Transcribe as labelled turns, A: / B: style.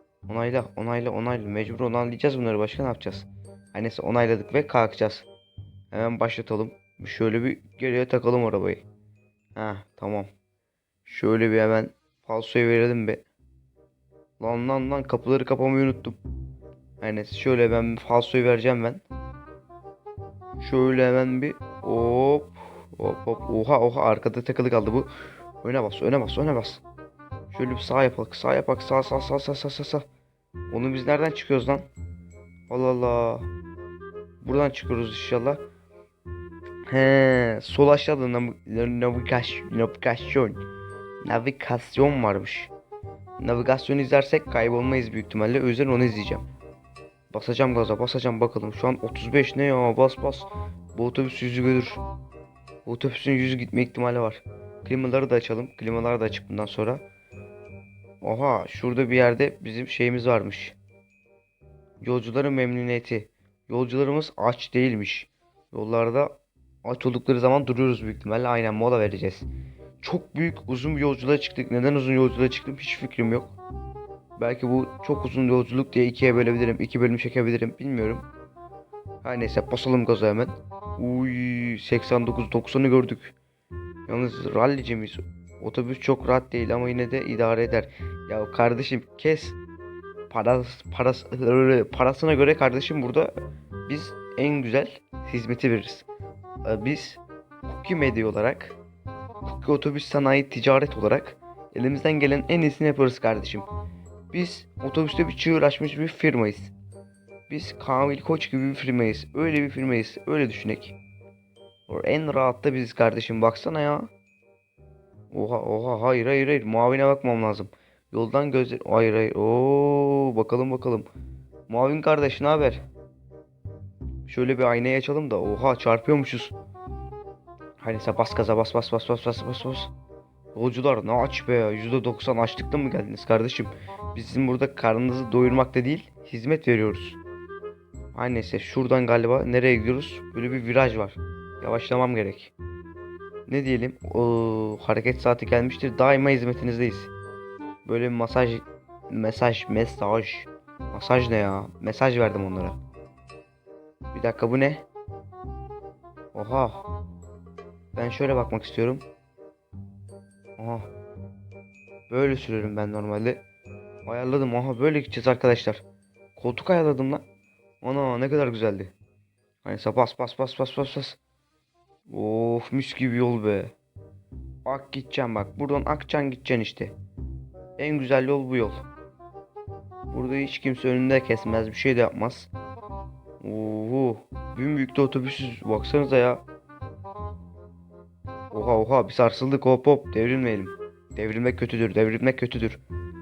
A: Onayla onayla onayla mecbur onaylayacağız bunları başka ne yapacağız? Her neyse onayladık ve kalkacağız. Hemen başlatalım. Şöyle bir geriye takalım arabayı. Ha tamam. Şöyle bir hemen falsoyu verelim be. Lan lan lan kapıları kapamayı unuttum. Her neyse şöyle ben falsoyu vereceğim ben. Şöyle hemen bir hop hop hop oha oha arkada takılı kaldı bu. Öne bas öne bas öne bas. Şöyle sağ yapak sağ yapak sağ sağ sağ sağ sağ sağ sağ. Onu biz nereden çıkıyoruz lan? Allah Allah. Buradan çıkıyoruz inşallah. He, sol aşağıda nav- navigasyon, navigasyon, navigasyon varmış. Navigasyon izlersek kaybolmayız büyük ihtimalle. O yüzden onu izleyeceğim. Basacağım gaza, basacağım bakalım. Şu an 35 ne ya? Bas bas. Bu otobüs yüzü görür. Bu otobüsün yüzü gitme ihtimali var. Klimaları da açalım. Klimalar da açık bundan sonra. Oha, şurada bir yerde bizim şeyimiz varmış. Yolcuların memnuniyeti. Yolcularımız aç değilmiş. Yollarda aç oldukları zaman duruyoruz büyük ihtimalle. Aynen mola vereceğiz. Çok büyük uzun bir yolculuğa çıktık. Neden uzun yolculuğa çıktım hiç fikrim yok. Belki bu çok uzun yolculuk diye ikiye bölebilirim. iki bölüm çekebilirim. Bilmiyorum. Her neyse basalım gaza hemen. Uy 89-90'ı gördük. Yalnız rallici miyiz? Otobüs çok rahat değil ama yine de idare eder. Ya kardeşim kes. Paras, paras, parasına göre kardeşim burada biz en güzel hizmeti veririz. Ee, Biz Cookie Medya olarak Cookie Otobüs Sanayi Ticaret olarak elimizden gelen en iyisini yaparız kardeşim. Biz otobüste bir çığır açmış bir firmayız. Biz Kamil Koç gibi bir firmayız. Öyle bir firmayız. Öyle düşünek. En rahat da biziz kardeşim. Baksana ya. Oha oha hayır hayır hayır. Muavine bakmam lazım. Yoldan gözler... Hayır hayır. Oo bakalım bakalım. Muavin kardeş ne haber? Şöyle bir aynayı açalım da. Oha çarpıyormuşuz. Hani sen bas gaza bas bas bas bas bas bas bas. Yolcular ne aç be ya. %90 açlıkta mı geldiniz kardeşim? Bizim burada karnınızı doyurmakta değil, hizmet veriyoruz. Neyse şuradan galiba nereye gidiyoruz? Böyle bir viraj var. Yavaşlamam gerek. Ne diyelim? Oo, hareket saati gelmiştir. Daima hizmetinizdeyiz. Böyle bir masaj, mesaj, mesaj. Masaj ne ya? Mesaj verdim onlara. Bir dakika bu ne? Oha. Ben şöyle bakmak istiyorum. Aha. Böyle sürüyorum ben normalde. Ayarladım. Aha böyle gideceğiz arkadaşlar. Koltuk ayarladım lan. Ana ne kadar güzeldi. Hani bas bas bas bas bas bas. Of mis gibi yol be. Ak gideceğim bak. Buradan akçan gideceksin işte. En güzel yol bu yol. Burada hiç kimse önünde kesmez. Bir şey de yapmaz. Oho. Büyük de otobüsüz. Baksanıza ya. Oha oha bir sarsıldık hop hop devrilmeyelim. Devrilmek kötüdür devrilmek kötüdür.